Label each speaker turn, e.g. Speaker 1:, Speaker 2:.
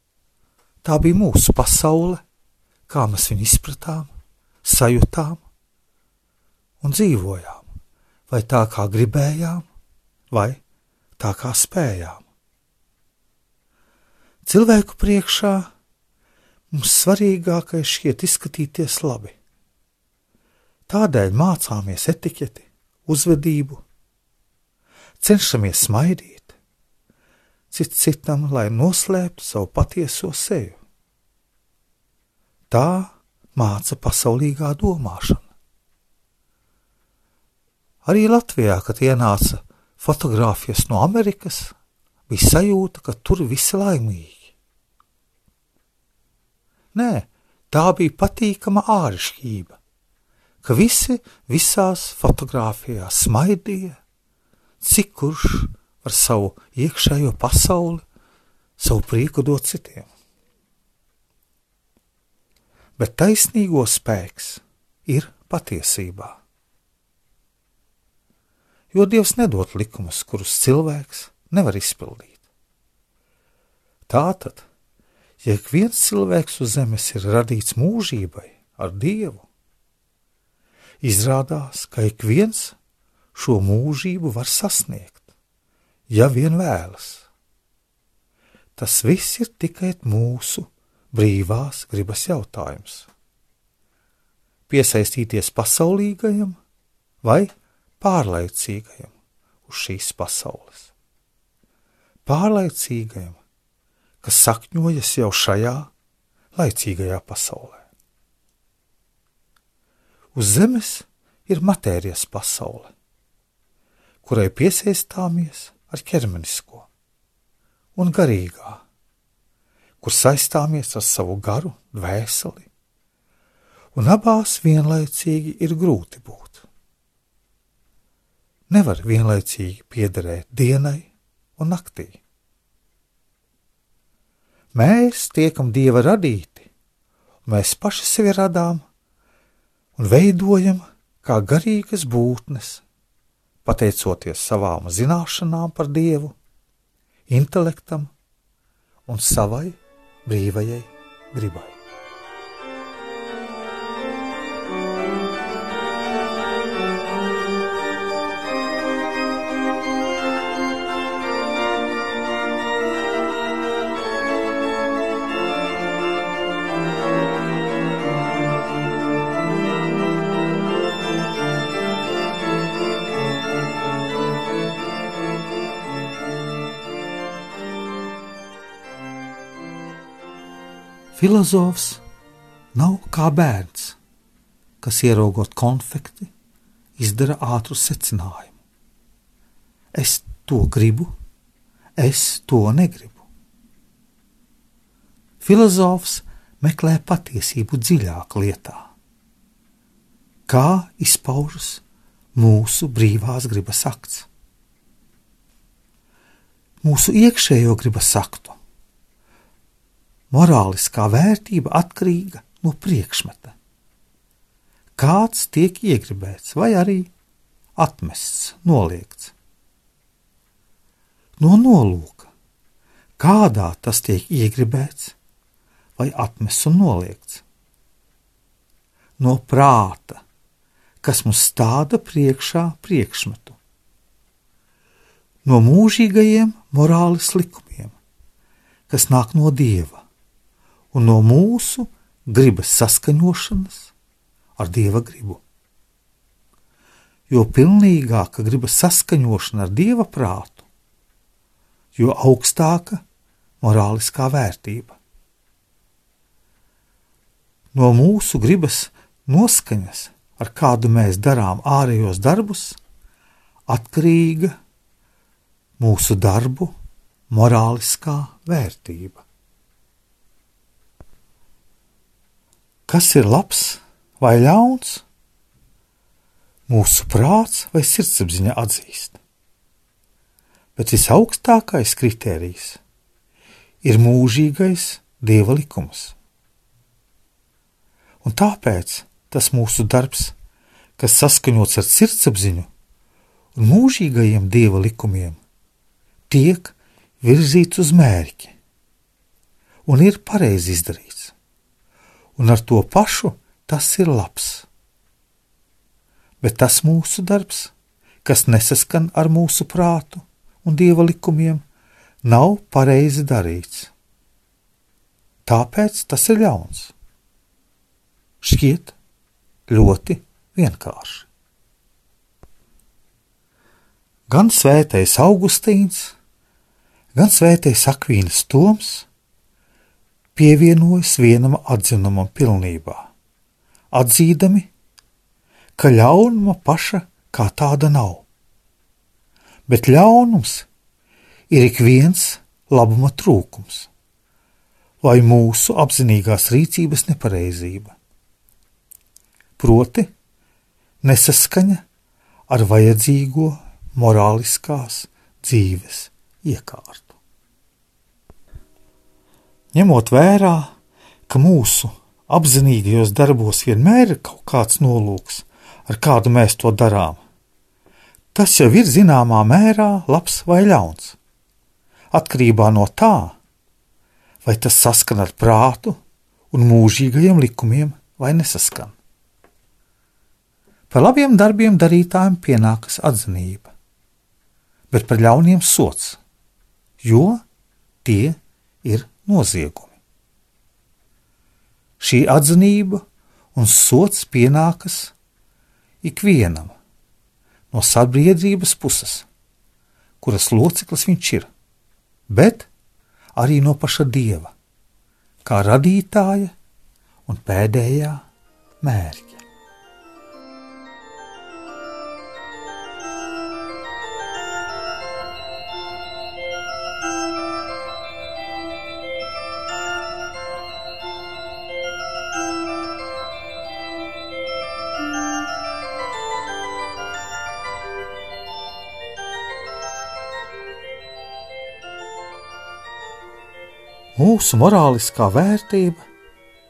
Speaker 1: Tā bija mūsu pasaule, kā mēs viņu izpratām, sajūtām un dzīvojām. Vai tā kā gribējām, vai tā kā spējām. Cilvēku priekšā mums svarīgākais šķiet izskatīties labi. Tādēļ mācāmies etiķeti, uzvedību, cenšamies smaidīt cits citam, lai noslēptu savu patieso seju. Tā māca pasaulīgā domāšana. Arī Latvijā, kad ienāca fotogrāfijas no Amerikas, bija sajūta, ka tur visi laimīgi. Nē, tā bija patīkama āršķirība, ka visi visās fotogrāfijās smaidīja, cik kurš ar savu iekšējo pasauli, savu prieku dot citiem. Bet taisnīgo spēks ir patiesībā. Jo Dievs nedod likumus, kurus cilvēks nevar izpildīt. Tātad, ja ik viens cilvēks uz zemes ir radīts mūžībai ar Dievu, izrādās, ka ik viens šo mūžību var sasniegt ja vien vēlas. Tas viss ir tikai mūsu brīvās gribas jautājums. Piesaistīties pasaulīgajam vai pārlaicīgajam uz šīs pasaules. Pārlaicīgajam, kas sakņojas jau šajā laicīgajā pasaulē. Uz zemes ir matērijas pasaule, kurai piesaistāmies ar ķermenisko, un garīgā, kur saistāmies ar savu garu, dvēseli, un abās vienlaicīgi ir grūti būt. Nevar vienlaicīgi piederēt dienai un naktī. Mēs tiekam dieva radīti, un mēs paši sevi radām un veidojam kā garīgas būtnes, pateicoties savām zināšanām par dievu, intelektam un savai brīvajai gribai. Filozofs nav kā bērns, kas ieraugot konfekti, izdara ātru secinājumu. Es to gribu, es to negribu. Filozofs meklē patiesību dziļāk lietā. Kā izpaužas mūsu brīvās gribas akts? Mūsu iekšējo gribas aktu morāliskā vērtība atkarīga no priekšmeta. Kāds tiek iegribēts vai arī atmests, noliegts. No nolūka, kādā tas tiek iegribēts vai atmests un noliegts. No prāta, kas mums stāda priekšā priekšmetu. No mūžīgajiem morāles likumiem, kas nāk no dieva un no mūsu gribas saskaņošanas ar dieva gribu. Jo pilnīgāka gribas saskaņošana ar dieva prātu, jo augstāka morāliskā vērtība. No mūsu gribas noskaņas, ar kādu mēs darām ārējos darbus, atkarīga mūsu darbu morāliskā vērtība. Kas ir labs vai ļauns, mūsu prāts vai sirdsapziņa atzīst. Bet visaugstākais kritērijs ir mūžīgais dieva likums. Un tāpēc tas mūsu darbs, kas saskaņots ar sirdsapziņu un mūžīgajiem dieva likumiem, tiek virzīts uz mērķi un ir pareizi izdarīts un ar to pašu tas ir labs. Bet tas mūsu darbs, kas nesaskan ar mūsu prātu un dieva likumiem, nav pareizi darīts. Tāpēc tas ir ļauns. Šķiet ļoti vienkārši. Gan svētais Augustīns, gan svētais Akvīnas Toms pievienojas vienam atzinumam pilnībā, atzīdami, ka ļaunuma paša kā tāda nav. Bet ļaunums ir ik viens labuma trūkums vai mūsu apzinīgās rīcības nepareizība. Proti, nesaskaņa ar vajadzīgo morāliskās dzīves iekārtu ņemot vērā, ka mūsu apzinīgajos darbos vienmēr ir kaut kāds nolūks, ar kādu mēs to darām. Tas jau ir zināmā mērā labs vai ļauns. Atkarībā no tā, vai tas saskan ar prātu un mūžīgajiem likumiem vai nesaskan. Par labiem darbiem darītājiem pienākas atzinība, bet par ļauniem sots, jo tie ir noziegumi. Šī atzinība un sots pienākas ikvienam no sabiedrības puses, kuras loceklis viņš ir, bet arī no paša dieva, kā radītāja un pēdējā mērķa.
Speaker 2: Mūsu morāliskā vērtība